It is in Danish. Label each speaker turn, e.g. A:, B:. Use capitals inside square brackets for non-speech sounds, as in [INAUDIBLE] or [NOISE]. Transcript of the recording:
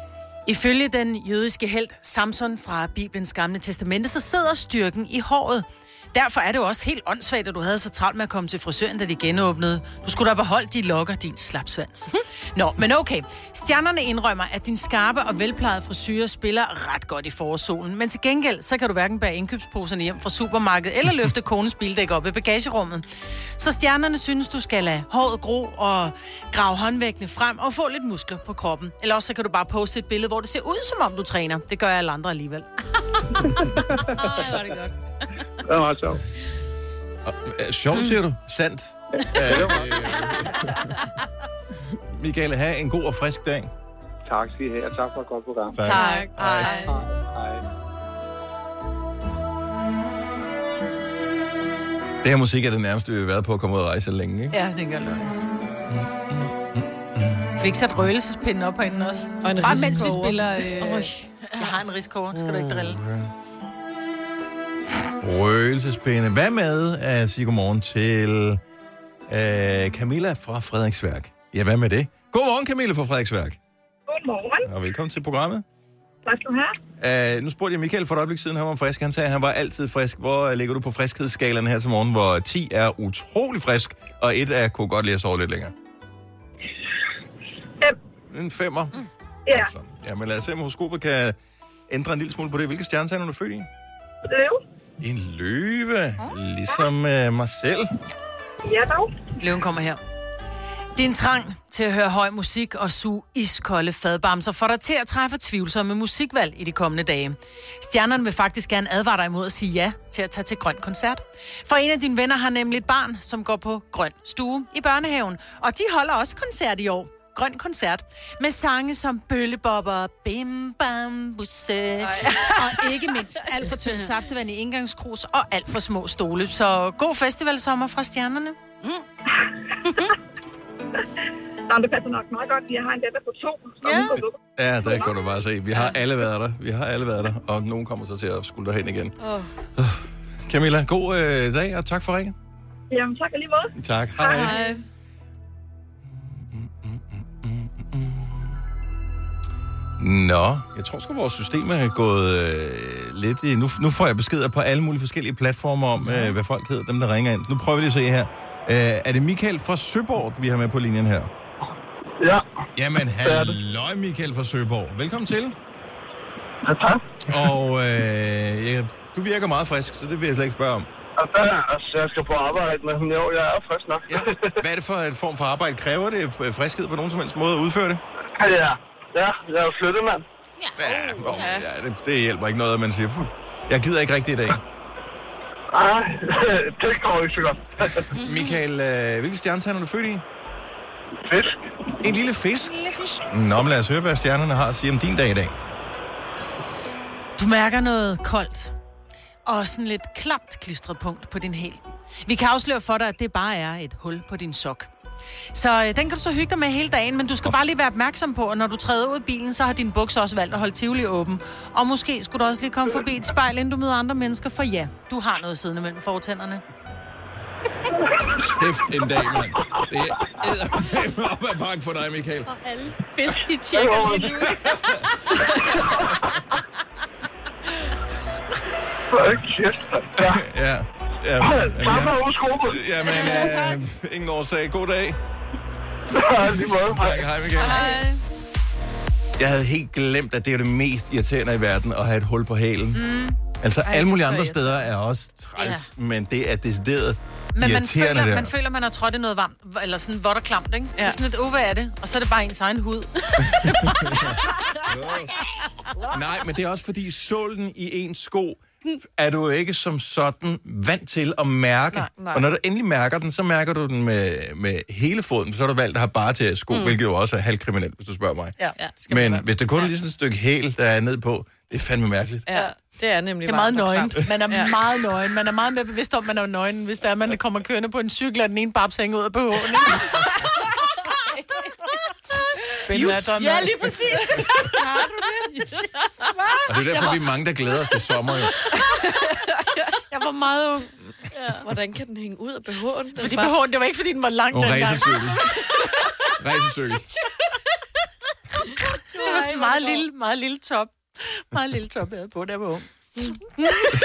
A: Ifølge den jødiske held Samson fra Bibelens gamle testamente, så sidder styrken i håret. Derfor er det jo også helt åndssvagt, at du havde så travlt med at komme til frisøren, da de genåbnede. Du skulle da beholde de lokker, din slapsvans. Nå, men okay. Stjernerne indrømmer, at din skarpe og velplejede frisyrer spiller ret godt i forårssolen. Men til gengæld, så kan du hverken bære indkøbsposerne hjem fra supermarkedet, eller [LAUGHS] løfte konens bildæk op i bagagerummet. Så stjernerne synes, du skal lade håret gro og grave håndvægtene frem og få lidt muskler på kroppen. Eller også så kan du bare poste et billede, hvor det ser ud, som om du træner. Det gør alle andre alligevel. [LAUGHS]
B: Ej, er det godt.
C: Det var meget sjovt.
D: Øh, Sjovt, siger du? Sandt. Øh, Michael, have en god og frisk dag.
C: Tak skal I have, og tak for et godt program.
D: Tak.
A: Tak. Hej.
C: Hej.
D: Det her musik er det nærmeste, vi har været på at komme ud og rejse længe, ikke?
A: Ja, det gør løgn. Kan vi ikke sætte røgelsespinden op herinde også?
E: Og en
A: Bare mens vi spiller... Øh, jeg har en riskover, skal du ikke drille.
D: Røgelsespinde. Hvad med at sige godmorgen til øh, Camilla fra Frederiksværk? Ja, hvad med det? Godmorgen, Camilla fra Frederiksværk.
F: Godmorgen.
D: Og velkommen til programmet.
F: Tak skal du have.
D: Uh, nu spurgte jeg Michael for et øjeblik siden, han var frisk. Han sagde, at han var altid frisk. Hvor øh, ligger du på friskhedsskalaen her til morgen, hvor 10 er utrolig frisk, og 1 er kunne godt lide at sove lidt længere?
F: Fem.
D: En femmer. Mm.
F: Ja,
D: Ja, men lad os se, om horoskopet kan ændre en lille smule på det. Hvilke stjernetegn er du født i?
F: løv.
D: En løve, ligesom uh, mig selv.
F: Ja dog.
A: Løven kommer her. Din trang til at høre høj musik og suge iskolde fadbamser får dig til at træffe tvivlsomme musikvalg i de kommende dage. Stjernerne vil faktisk gerne advare dig imod at sige ja til at tage til grøn koncert. For en af dine venner har nemlig et barn, som går på grøn stue i børnehaven, og de holder også koncert i år. Grøn koncert. Med sange som Bøllebobber, Bim Bam Busse, og ikke mindst alt for tynd saftevand i indgangskrus og alt for små stole. Så god festivalsommer fra stjernerne.
F: Nå, det passer nok meget godt. Jeg har en datter på to.
A: Ja.
D: Ja, der kan du bare se. Vi har alle været der. Vi har alle været der. Og nogen kommer så til at skulle derhen igen.
F: Åh.
D: Camilla, god øh, dag, og tak for ringen.
F: Jamen, tak alligevel.
D: Tak. Hej.
F: Hej.
D: Nå, jeg tror sgu, vores system er gået øh, lidt i... Nu, nu får jeg beskeder på alle mulige forskellige platforme om, øh, hvad folk hedder, dem der ringer ind. Nu prøver vi lige at se her. Øh, er det Michael fra Søborg, vi har med på linjen her?
G: Ja.
D: Jamen, halløj Michael fra Søborg. Velkommen til.
G: Ja, tak.
D: Og øh, ja, du virker meget frisk, så det vil jeg slet ikke spørge om.
G: Altså, altså, jeg skal på arbejde, men jo, jeg er frisk nok.
D: Ja. Hvad er det for en form for arbejde? Kræver det øh, friskhed på nogen som helst måde at udføre det?
G: ja. Ja, jeg er jo flyttet, mand.
D: Ja, oh, ja det, det hjælper ikke noget, at man siger, "Puh, jeg gider ikke rigtig i dag.
G: Nej, [LAUGHS] det går ikke så godt. [LAUGHS]
D: Michael, øh, hvilke stjernetegn er du født i?
G: Fisk.
D: En lille fisk?
A: Lille fisk.
D: Nå, men lad os høre, hvad stjernerne har at sige om din dag i dag.
A: Du mærker noget koldt. Og sådan lidt klamt klistret punkt på din hæl. Vi kan afsløre for dig, at det bare er et hul på din sok. Så øh, den kan du så hygge dig med hele dagen, men du skal bare lige være opmærksom på, at når du træder ud af bilen, så har din bukser også valgt at holde Tivoli åben. Og måske skulle du også lige komme forbi et spejl, inden du møder andre mennesker, for ja, du har noget siddende mellem fortænderne.
D: Kæft en dag, mand. Det er op ad bakke for dig, Michael.
B: Og alle fisk, de tjekker lige nu.
G: Hold kæft. [LAUGHS] Ja.
D: Ja. Ja
G: Tak for udskruet.
D: Jamen,
G: Ja,
D: øh, ingen årsag. God dag.
G: Ja, [LAUGHS] lige måde.
D: Tak, hej Michael.
A: Hej.
D: Jeg havde helt glemt, at det er det mest irriterende i verden at have et hul på hælen.
A: Mm.
D: Altså,
A: Ej,
D: alle mulige andre steder er også træls, ja. men det er decideret
A: Men man
D: irriterende
A: føler,
D: der.
A: man føler, man har trådt i noget varmt, eller sådan vådt og klamt, ikke? Ja. Det er sådan lidt, oh, hvad er det? Og så er det bare ens egen hud. [LAUGHS]
D: Nej, men det er også fordi sålen i ens sko er du ikke som sådan vant til at mærke.
E: Nej, nej.
D: Og når du endelig mærker den, så mærker du den med, med hele foden. Så har du valgt at have bare til sko, mm. hvilket jo også er halvkriminelt, hvis du spørger mig.
E: Ja, ja.
D: Men hvis det kun er lige sådan et stykke hæl, der er ned på, det er fandme mærkeligt.
E: ja. Det er nemlig
A: Det er meget
E: klamt.
A: Man er
E: Ja.
A: meget nøgen. Man er meget mere bevidst om, at man er nøgen, hvis der er, man kommer kørende på en cykel, og den ene babs hænger ud af BH'en. [LAUGHS] Benatter,
B: ja, lige præcis. [LAUGHS] Har du det?
D: Og det er derfor, vi er mange, der glæder os til sommer. Jo. [LAUGHS]
A: Jeg var meget ung.
E: Ja. Hvordan kan den hænge ud af BH'en?
A: Fordi BH'en, det var ikke, fordi den var lang
D: Og
A: dengang.
D: racercykel. [LAUGHS] Racercykel.
A: Det var sådan en meget lille, meget lille top. Meget lille top, jeg havde på, der var ung.